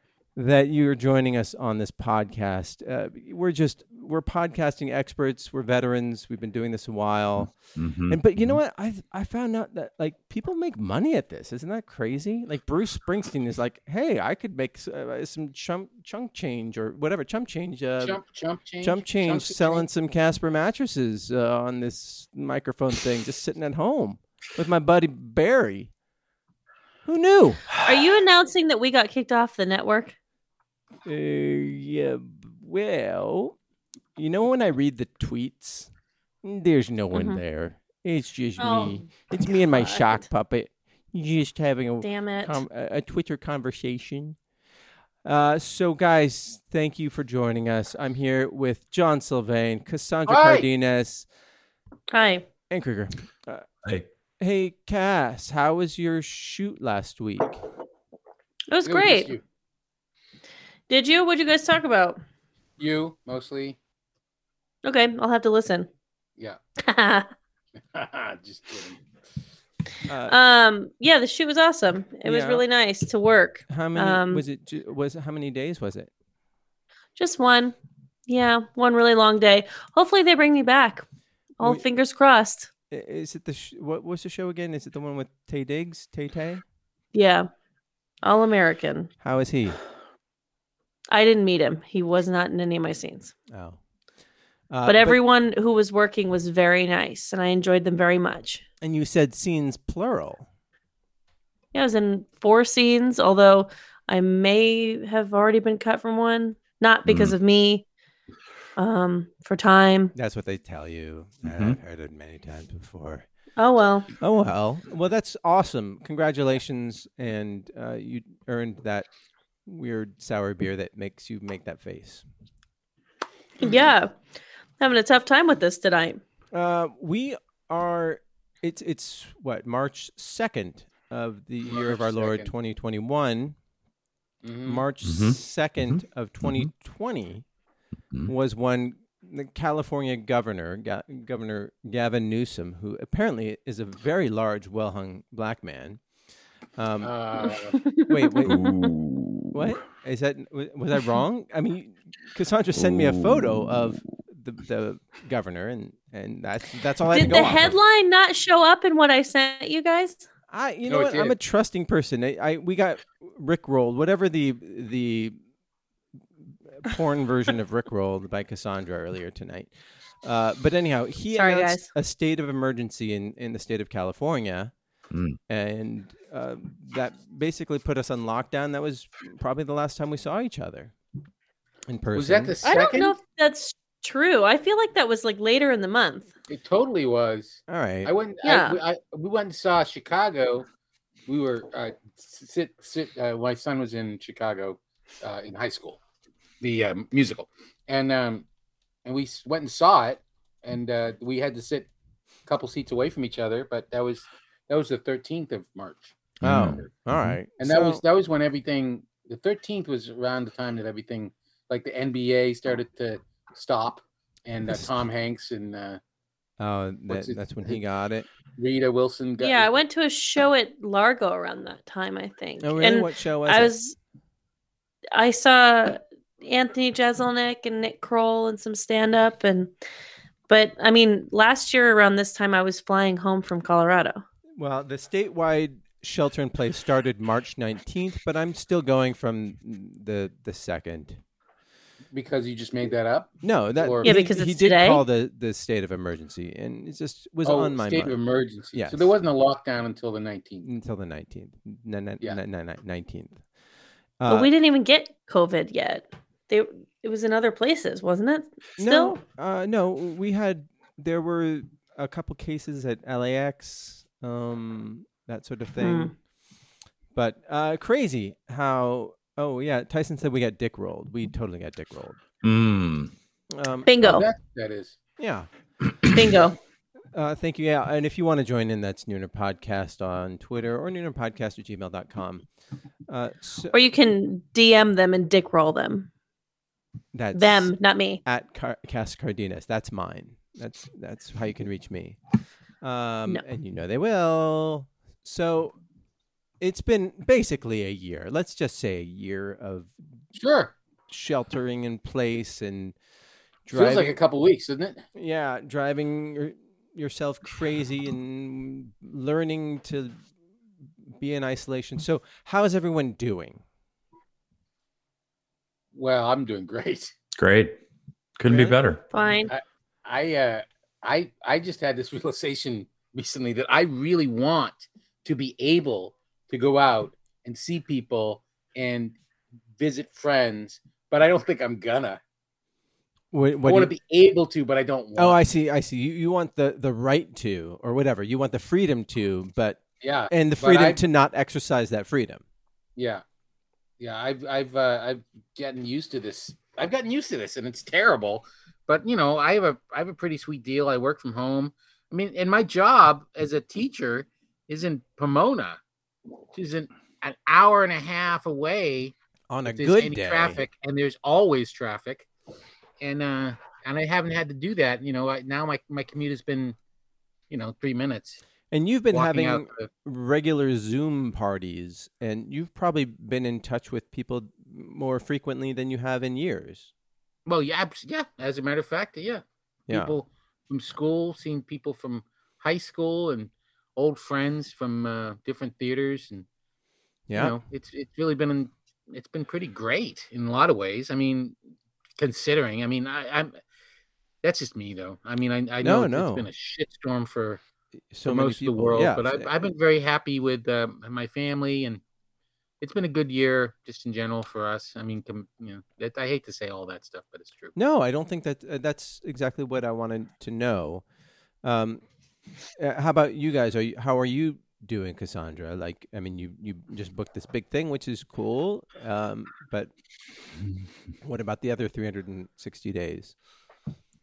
that you're joining us on this podcast. Uh, we're just, we're podcasting experts, we're veterans, we've been doing this a while. Mhm. And but you know what? I I found out that like people make money at this. Isn't that crazy? Like Bruce Springsteen is like, hey, I could make s- uh, some chump chunk change or whatever chump change. Uh, Jump, jump change. Chump change Chunk selling some Casper mattresses uh, on this microphone thing, just sitting at home with my buddy Barry. Who knew? Are you announcing that we got kicked off the network? Uh, yeah, b- well, you know, when I read the tweets, there's no one Mhm. there. It's just Oh, me. It's me and my God. shock puppet just having a, Oh, Damn it. com- a a Twitter conversation. Uh, so, guys, thank you for joining us. I'm here with John Sylvain, Cassandra Hi. Cardenas, Hi. and Krieger. Hey, Hey, Cass, how was your shoot last week? It was It was just great. Did you? What'd you guys talk about? You, you mostly. Okay, I'll have to listen. Yeah. just kidding. Uh, um, yeah, the shoot was awesome. It was Yeah. really nice to work. how many um, was it? ju- Was how many days was it? Just one. Yeah, one really long day. Hopefully they bring me back. All We- fingers crossed. I- Is it the sh- what was the show again? Is it the one with Tay Diggs? Tay Tay? Yeah. All American. How is he? I didn't meet him. He was not in any of my scenes. Oh, uh, but everyone who was working was very nice and I enjoyed them very much. and you said scenes plural. Yeah, I was in four scenes, although I may have already been cut from one, Mm-hmm. not because of me, um, for time. That's what they tell you. and I've heard it many times before. Oh well. Mm-hmm. Oh well, well that's awesome. Congratulations, and uh, you earned that weird sour beer that makes you make that face. Yeah. Having a tough time with this tonight. Uh, we are. It's it's what March second of the year of our March Lord 2nd. twenty twenty one. Mm-hmm. Mhm. March Mhm. 2nd of 2020 Mhm. was when the California governor, Ga- Governor Gavin Newsom, who apparently is a very large, well hung black man. Um, Uh, wait, wait, what? what? Is that, wa- was I wrong? I mean, Cassandra sent me a photo of the, the governor, and, and that's, that's all I had Did to go the off of. headline not show up in what I sent you guys? I you No, know it what? I'm did. a trusting person. I, I we got Rickrolled, whatever the the porn version of Rickrolled by Cassandra earlier tonight. Uh, but anyhow, he Sorry, announced a state of emergency in, in the state of California, Mm. and uh, that basically put us on lockdown. That was probably the last time we saw each other in person. Was that the I don't second? know if that's true. I feel like that was like later in the month. It totally was. All right. I went. Yeah. I, I, we went and saw Chicago. We were uh, sit sit. Uh, my son was in Chicago uh, in high school, the um, musical, and um, and we s- went and saw it, and uh, we had to sit a couple seats away from each other. But that was that was the thirteenth of March, oh, all right. Mm. and that was So- that was when everything. The thirteenth was around the time that everything, like the NBA, started to stop, and uh, This is- Tom Hanks and uh, oh, what's that, it- that's when he got it. Rita Wilson got yeah, I went to a show at Largo around that time, I think. Oh, really? And what show was I it? was I saw Anthony Jeselnik and Nick Kroll and some stand up and but I mean last year around this time I was flying home from Colorado. Well, the statewide shelter in place started March 19th, but I'm still going from the the second. because you just made that up. No, that Or- Yeah, he- because he it's did today. call the the state of emergency, and it just was on my Oh, state mind of emergency. So Yes. there wasn't a lockdown until the 19th. until the 19th. Nin- nin- Yeah. nin- nin- 19th. But Uh, we didn't even get COVID yet. They it was in other places, wasn't it? Still? no, uh, no, we had there were a couple cases at LAX, um, that sort of Hmm. thing. But uh, crazy how. Oh yeah, Tyson said we got dick rolled. We totally got dick rolled. Mm. Um, Bingo. That, that is. yeah. Bingo. Uh, thank you. Yeah. And if you want to join in, that's Nooner Podcast on Twitter or noonerpodcast at gmail.com. Uh, so Or you can DM them and dick roll them. that's Them, not me. At Car- Cass Cardenas. That's mine. That's that's how you can reach me. Um, No. And you know they will. So it's been basically a year. Let's just say a year of Sure. sheltering in place and Feels like a couple weeks, doesn't it? yeah driving your, yourself crazy and learning to be in isolation so how is everyone doing Well, I'm doing great. Great. Couldn't Really? be better. Fine. I uh I I just had this realization recently that I really want to be able to go out and see people and visit friends, but I don't think I'm gonna. what, I want to be able to, but I don't want. oh i see i see you, you want the the right to or whatever you want the freedom to but yeah. and the But freedom I- to not exercise that freedom Yeah, yeah. I've I've uh, I've gotten used to this. I've gotten used to this, and it's terrible. But you know, I have a I have a pretty sweet deal. I work from home. I mean, and my job as a teacher is in Pomona, which is an an hour and a half away. on a if there's good any day traffic, and there's always traffic, and uh, and I haven't had to do that. You know, I, now my my commute has been, you know, three minutes. and you've been walking having out the- regular zoom parties and you've probably been in touch with people more frequently than you have in years Well, yeah, abs- yeah. As a matter of fact, yeah. yeah people from school, seeing people from high school and old friends from uh, different theaters, and yeah you know, it's it's really been it's been pretty great in a lot of ways. I mean, considering, I mean, I, I'm that's just me though. I mean, I, I know No, it's- no. it's been a shitstorm for, so for many most of people the world, yeah but I've, I've been very happy with uh, my family and. It's been a good year, just in general for us. I mean, com- you know, that, I hate to say all that stuff, but it's true. No, I don't think that uh, that's exactly what I wanted to know. Um, uh, how about you guys? Are you, how are you doing, Cassandra? Like, I mean, you you just booked this big thing, which is cool. Um, but what about the other 360 days?